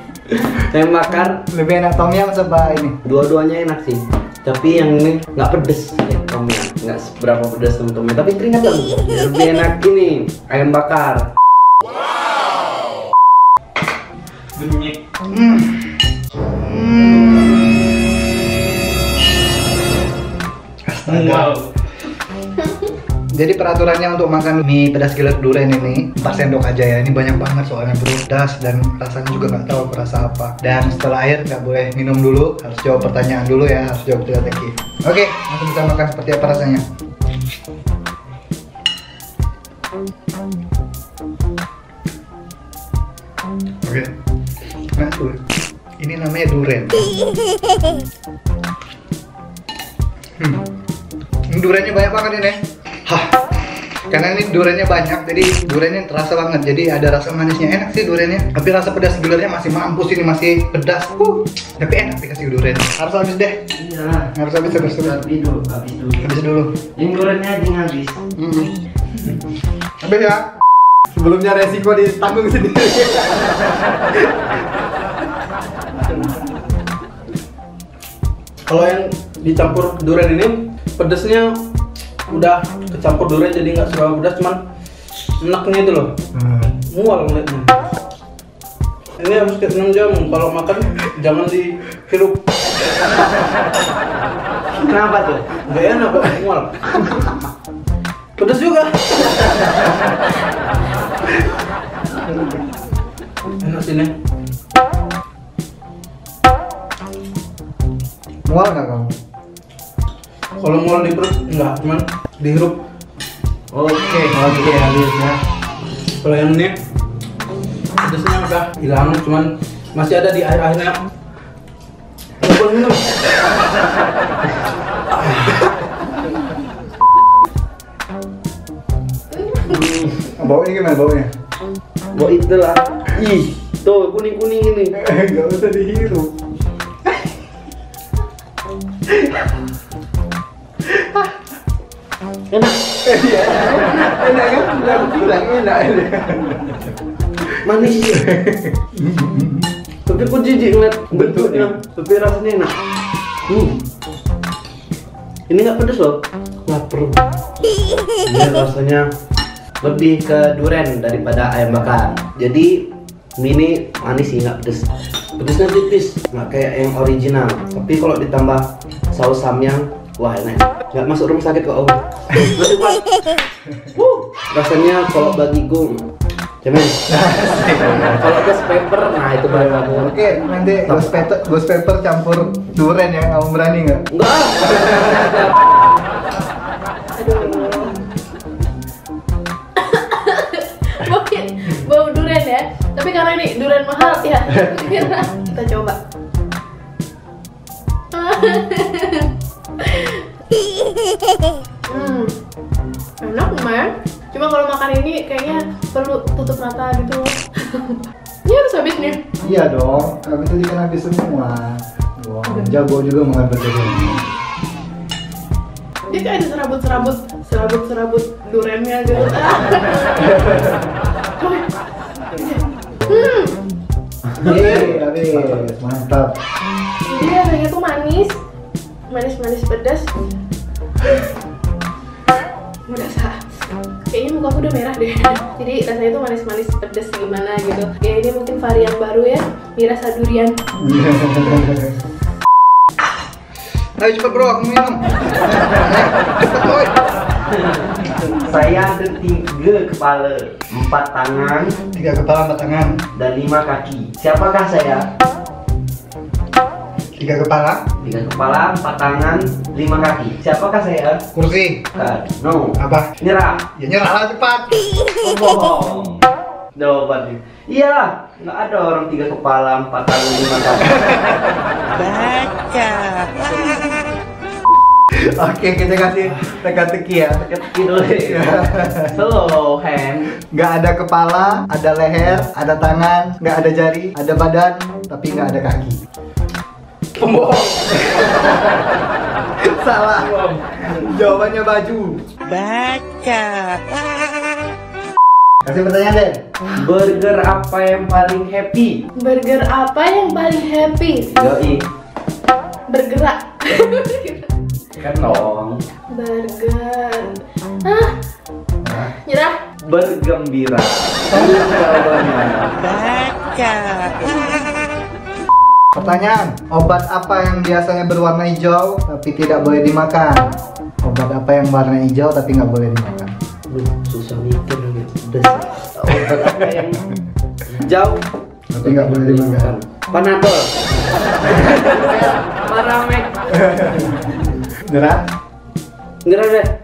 ayam bakar Lebih enak tom yum sama ini. dua-duanya enak sih tapi yang ini nggak pedes kayak tom yum nggak seberapa pedes sama tom yum tapi keringetan lebih enak ini ayam bakar. Hmm. Wow. Jadi peraturannya untuk makan mie pedas gila durian ini 4 sendok aja ya. Ini banyak banget soalnya. Pedas dan rasanya juga nggak tahu rasa apa. Dan setelah air nggak boleh minum dulu. Harus jawab pertanyaan dulu ya. Harus jawab teka-teki. Oke, langsung kita makan seperti apa rasanya. Oke. Nah, tuh. Ini namanya durian. Hmm. Duriannya banyak banget ini. Hah. Karena ini duriannya banyak, jadi duriannya terasa banget. Jadi ada rasa manisnya enak sih duriannya. Tapi rasa pedas gilernya masih mampus ini masih pedas. Uh, tapi enak dikasih durian. Harus habis deh. Iya. Harus habis habis habis. Habis dulu, habis dulu. Habis dulu. Ini gorengnya aja habis. Mm Habis ya. Sebelumnya resiko ditanggung sendiri. Kalau yang dicampur durian ini pedesnya udah kecampur durian jadi nggak seberapa pedas cuman enaknya itu loh. Mual ngeliatnya. Ini harus kayak 6 jam kalau makan jangan dihirup Kenapa tuh? nggak enak kok mual. Pedas juga. Enak sini Mual nggak kamu? Kalau mual di perut enggak cuman dihirup Oke. Oke, habis ya. kalau yang ini pedasnya udah hilang cuman masih ada di air-airnya Nggak boleh minum Baunya gimana baunya? Buat itulah. Ih, tuh kuning-kuning ini. Gak usah dihirup. Enak. Enak kan? Aku bilang enak. Manis. Tapi aku jijik ngeliat bentuknya. Tapi rasanya enak. Hmm. Ini nggak pedes loh. Lapar. Ini rasanya lebih ke durian daripada ayam bakar. Jadi mie ini manis sih nggak pedes. Pedesnya tipis, nggak kayak yang original. Tapi kalau ditambah saus samyang, wah enak. Nggak masuk rumah sakit kok om. Rasanya kalau bagiku cemen. kalau ghost pepper, nah itu baru aku. Oke, nanti ghost pepper, ghost pepper campur durian ya. Kamu berani nggak? Enggak. bau durian ya tapi karena ini durian mahal ya kita coba hmm enak lumayan cuma kalau makan ini kayaknya perlu tutup mata gitu ini harus habis nih Iya dong. Kami tadi kan habis semua. Wah, jago juga mengambil durian. dia kayak ada serabut-serabut serabut-serabut duriannya gitu hmm Yeay, habis. Mantap. Jadi rasanya tuh manis, manis-manis pedas. Merasa kayaknya muka aku udah merah deh. Jadi rasanya tuh manis-manis pedas gimana gitu. Ya ini mungkin varian baru ya, rasa durian. Ayo cepet bro, aku minum. Cepet boy. Saya ada tiga kepala, empat tangan, Tiga kepala, empat tangan. dan lima kaki. Siapakah saya? Tiga kepala, Tiga kepala, empat tangan, lima kaki. Siapakah saya? kursi. Bukan. No. Apa? Nyerah. Ya nyerahlah cepat. Bohong. Jawabannya. Iya, nggak ada orang tiga kepala, empat tangan, lima kaki. Oke, kita kasih teka-teki ya. Teka-teki dulu ya. Slow hand. Nggak ada kepala, ada leher, ada tangan, nggak ada jari, ada badan, tapi nggak ada kaki. pembohong Salah. Jawabannya baju. Kasih pertanyaan deh. Burger apa yang paling happy? Burger apa yang paling happy? Yoi. Bergerak. Kan dong. Burger. Ah, nyerah. Bergembira. Jawabannya. Pertanyaan, obat apa yang biasanya berwarna hijau tapi tidak boleh dimakan? Obat apa yang warna hijau tapi nggak boleh dimakan? Susah mikir lagi. Pedes. Obat apa yang jauh Tapi nggak boleh dimakan. Panadol. Paramek. Nyerah? Nyerah deh.